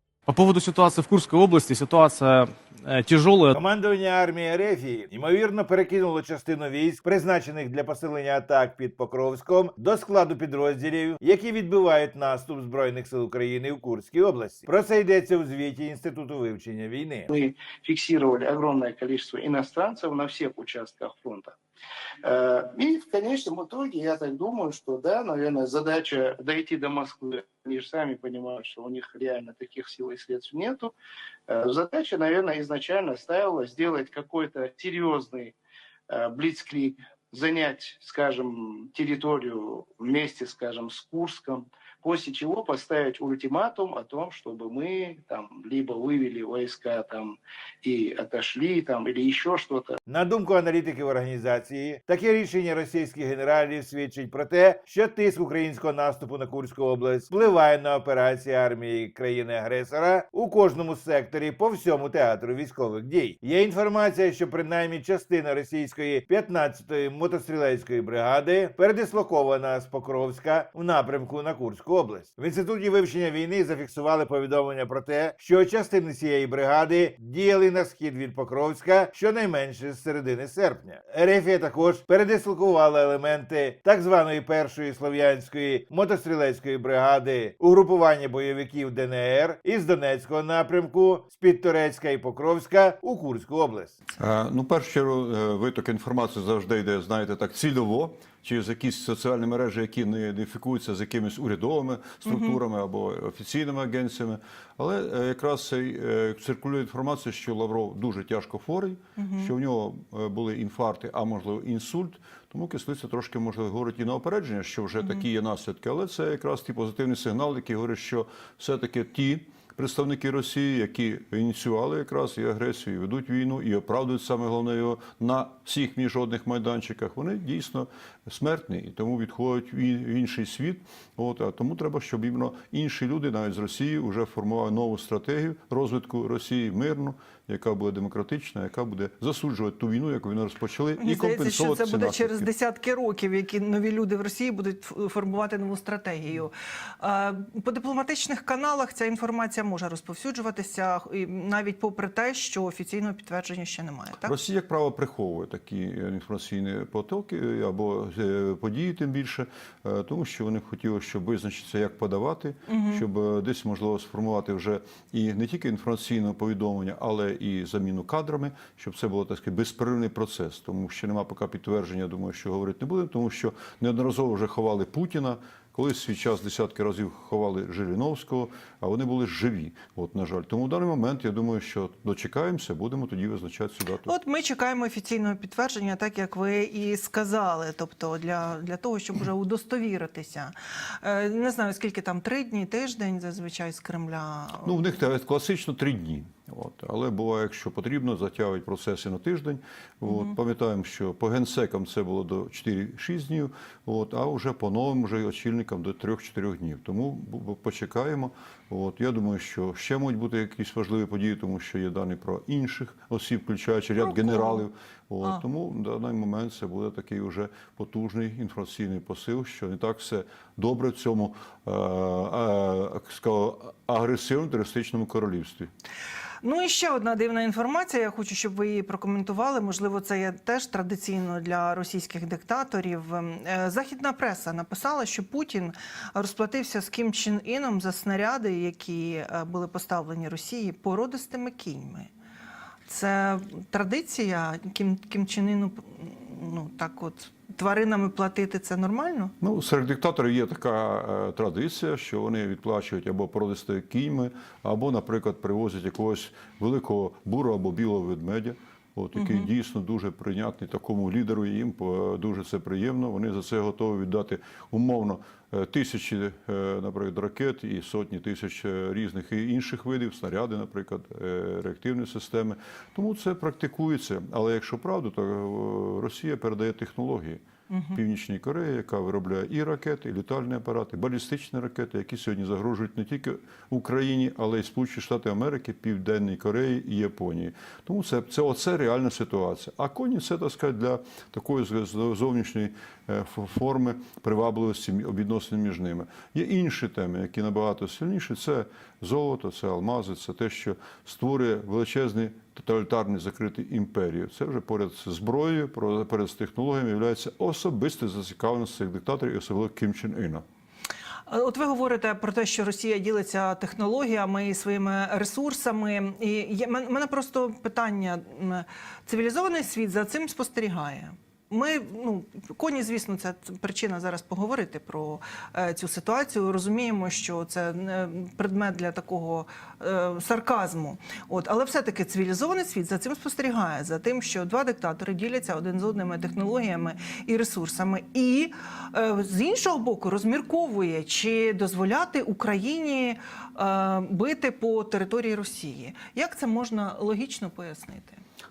По поводу ситуации в Курской области, ситуация Е, тяжелое. Командування армії Рефії ймовірно перекинуло частину військ, призначених для посилення атак під Покровськом, до складу підрозділів, які відбивають наступ збройних сил України в Курській області. Про це йдеться у звіті інституту вивчення війни. Ми фіксували огромне кількість іностранців на всіх участках фронту. Е, и в конечном итоге, я так думаю, что, да, наверное, задача дойти до Москвы, они же сами понимают, что у них реально таких сил и средств нету. Е, задача, наверное, изначально ставила сделать какой-то серьезный э, занять, скажем, территорию вместе, скажем, с Курском, после чего поставить ультиматум о том, чтобы мы там либо вывели войска там и отошли там или еще что-то. На думку аналітиків організації, таке рішення російських генералів свідчить про те, що тиск українського наступу на Курську область впливає на операції армії країни-агресора у кожному секторі по всьому театру військових дій. Є інформація, що принаймні частина російської 15-ї мотострілецької бригади передислокована з Покровська в напрямку на Курську область. В інституті вивчення війни зафіксували повідомлення про те, що частини цієї бригади діяли на схід від Покровська щонайменше з середини серпня. Ерефія також передислокувала елементи так званої першої слов'янської мотострілецької бригади угрупування бойовиків ДНР із Донецького напрямку з під Торецька і Покровська у Курську область. Е, Ну, першу чергу, е, виток інформації завжди йде, знаєте, так цільово, через якісь соціальні мережі, які не ідентифікуються з якимись урядовими структурами або офіційними агенціями. Але е, якраз е, циркулює інформація, що Лавров дуже тяжко хворий, що в нього е, були інфаркти, а можливо інсульт. Тому кислиця трошки можливо говорить і на опередження, що вже такі є наслідки. Але це якраз ті позитивний сигнал, який говорить, що все-таки ті представники Росії, які ініціювали якраз і агресію, і ведуть війну, і оправдують саме головне його на всіх міжнародних майданчиках. Вони дійсно смертні і тому відходять в інший світ. От а тому треба, щоб іменно інші люди, навіть з Росії, вже формували нову стратегію розвитку Росії мирну, яка буде демократична, яка буде засуджувати ту війну, яку вони розпочали, Мені і здається, що компенсувати це буде наслідки. через десятки років, які нові люди в Росії будуть формувати нову стратегію. По дипломатичних каналах ця інформація може розповсюджуватися, навіть попри те, що офіційного підтвердження ще немає. Так Росія, як правило, приховує такі інформаційні потоки або події, тим більше, е, тому що вони хотіли, щоб визначитися, як подавати, щоб е, десь можливо сформувати вже і не тільки інформаційне повідомлення, але і заміну кадрами, щоб це було так сказати, безперервний процес. Тому що нема поки підтвердження, думаю, що говорити не будемо, тому що неодноразово вже ховали Путіна. Колись свій час десятки разів ховали Жириновського, а вони були живі. От, на жаль. Тому в даний момент я думаю, що дочекаємося, будемо тоді визначати цю дату. От ми чекаємо офіційного підтвердження, так як ви і сказали. Тобто для, для того, щоб вже удостовіритися. Е, Не знаю, скільки там три дні, тиждень зазвичай з Кремля. Ну, в них класично три дні. От. Але буває, якщо потрібно, затягують процеси на тиждень. От. Пам'ятаємо, що по генсекам це було до 4-6 днів, от. а вже по новим вже очільникам до 3-4 днів. Тому почекаємо. От. Я думаю, що ще можуть бути якісь важливі події, тому що є дані про інших осіб, включаючи ряд Про генералів. От. А. Тому в даний момент це буде такий вже потужний інформаційний посил, що не так все добре в цьому е, е, сказав, агресивному терористичному королівстві. Ну і ще одна дивна інформація. Я хочу, щоб ви її прокоментували. Можливо, це є теж традиційно для російських диктаторів. Ем, е, Західна преса написала, що Путін розплатився з Кім Чен Іном за снаряди, які е, були поставлені Росії породистими кіньми. Це традиція Кім, Кім Чен Іну, ну так от тваринами платити це нормально? Ну, серед диктаторів є така е, традиція, що вони відплачують або породистою кіньми, або, наприклад, привозять якогось великого буру або білого ведмедя. От який дійсно дуже прийнятний такому лідеру. Їм е, дуже це приємно. Вони за це готові віддати умовно е, тисячі, е, наприклад, ракет і сотні тисяч різних і інших видів, снаряди, наприклад, реактивні системи. Тому це практикується. Але якщо правду, то Росія передає технології. Північній Кореї, яка виробляє і ракети, і літальні апарати, і балістичні ракети, які сьогодні загрожують не тільки Україні, але й Сполучені Штати Америки, Південній Кореї і Японії. Тому це, це оце реальна ситуація. А коні це так сказати, для такої зовнішньої е, форми привабливості відносин між ними. Є інші теми, які набагато сильніші. Це золото, це алмази, це те, що створює величезний тоталітарний закритий імперію. Це вже поряд з зброєю, поряд з технологіями, є особистою зацікавленістю цих диктаторів, і особливо Кім Чен Іна. Е, От ви говорите про те, що Росія ділиться технологіями і своїми ресурсами. І я мене просто питання: цивілізований світ за цим спостерігає. Ми ну коні, звісно, це причина зараз поговорити про е, цю ситуацію. Розуміємо, що це не предмет для такого е, сарказму. От, але все-таки цивілізований світ за цим спостерігає за тим, що два диктатори діляться один з одними технологіями і ресурсами, і е, з іншого боку розмірковує, чи дозволяти Україні е, бити по території Росії. Як це можна логічно пояснити?